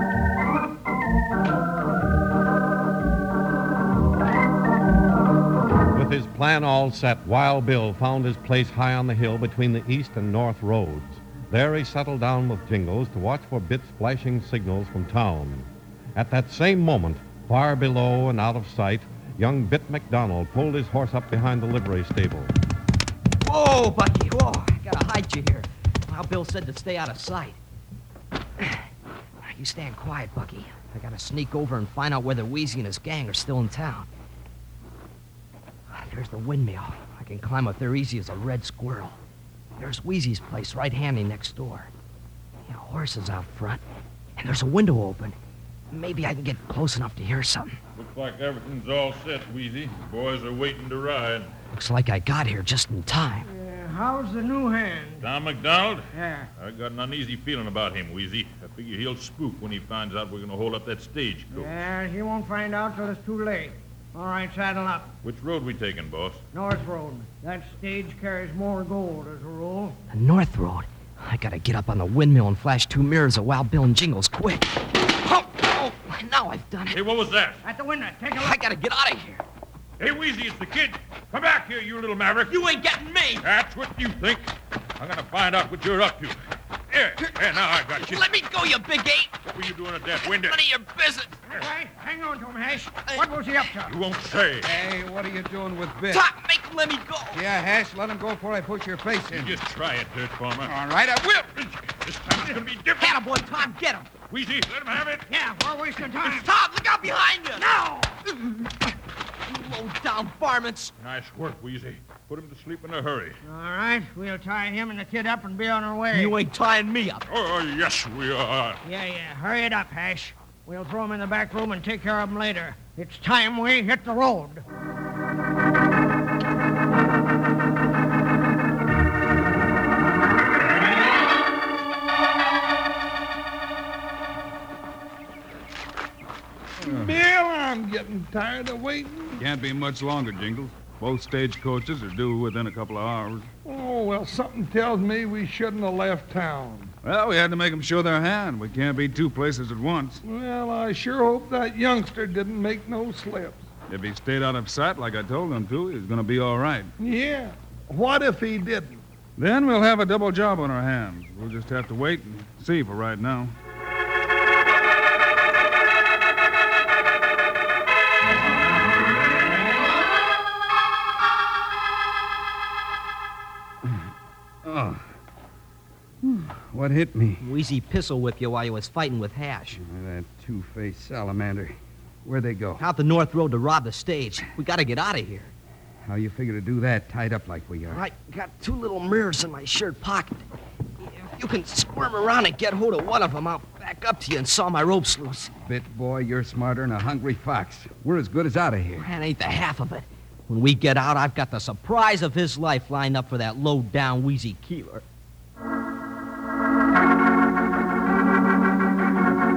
With his plan all set, Wild Bill found his place high on the hill between the east and north roads. There he settled down with Jingles to watch for bits flashing signals from town. At that same moment, far below and out of sight, young Bit McDonald pulled his horse up behind the livery stable. Whoa, Bucky, whoa. I gotta hide you here. Now, Bill said to stay out of sight. You stand quiet, Bucky. I gotta sneak over and find out whether Wheezy and his gang are still in town. Ah, There's the windmill. I can climb up there easy as a red squirrel. There's Wheezy's place right handy next door. Yeah, horses out front. And there's a window open. Maybe I can get close enough to hear something. Looks like everything's all set, Wheezy. Boys are waiting to ride. Looks like I got here just in time. Uh, how's the new hand? Tom McDonald? Yeah. I got an uneasy feeling about him, Wheezy. I figure he'll spook when he finds out we're going to hold up that stagecoach. Yeah, he won't find out till it's too late. All right, saddle up. Which road we taking, boss? North Road. That stage carries more gold as a rule. The North Road. I gotta get up on the windmill and flash two mirrors of Wild Bill and Jingles quick. Oh, oh, now I've done it. Hey, what was that? At the window, take a I gotta get out of here. Hey, Wheezy, it's the kid. Come back here, you little maverick. You ain't getting me. That's what you think. I'm going to find out what you're up to. Here, here, now I got you. Let me go, you big ape. What were you doing at that window? None of your business. All right, hang on to him, Hash. What was he up to? You won't say. Hey, what are you doing with Bit? Stop, make him let me go. Yeah, Hash, let him go before I push your face You in. just try it, Dirt Farmer. All right, I will. This time it's going to be different. Attaboy, Tom, get him. Wheezy, let him have it. Yeah, we're wasting time. Tom, look out behind you. Now. You low down varmints. Nice work, Wheezy. Put him to sleep in a hurry. All right, we'll tie him and the kid up and be on our way. You ain't tying me up. Oh, yes, we are. Yeah, yeah, hurry it up, Hash. We'll throw him in the back room and take care of him later. It's time we hit the road. Bill, I'm getting tired of waiting. Can't be much longer, Jingles. Both stagecoaches are due within a couple of hours. Oh, well, something tells me we shouldn't have left town. Well, we had to make 'em show their hand. We can't be two places at once. Well, I sure hope that youngster didn't make no slips. If he stayed out of sight like I told him to, he's going to be all right. Yeah. What if he didn't? Then we'll have a double job on our hands. We'll just have to wait and see for right now. Oh. What hit me? Wheezy pistol whipped you while you was fighting with Hash. That two-faced salamander. Where'd they go? Out the North Road to rob the stage. We gotta get out of here. How you figure to do that tied up like we are? I got two little mirrors in my shirt pocket. If you can squirm around and get hold of one of them, I'll back up to you and saw my ropes loose. Bit boy, you're smarter than a hungry fox. We're as good as out of here. That ain't the half of it. When we get out, I've got the surprise of his life lined up for that low down wheezy keeler.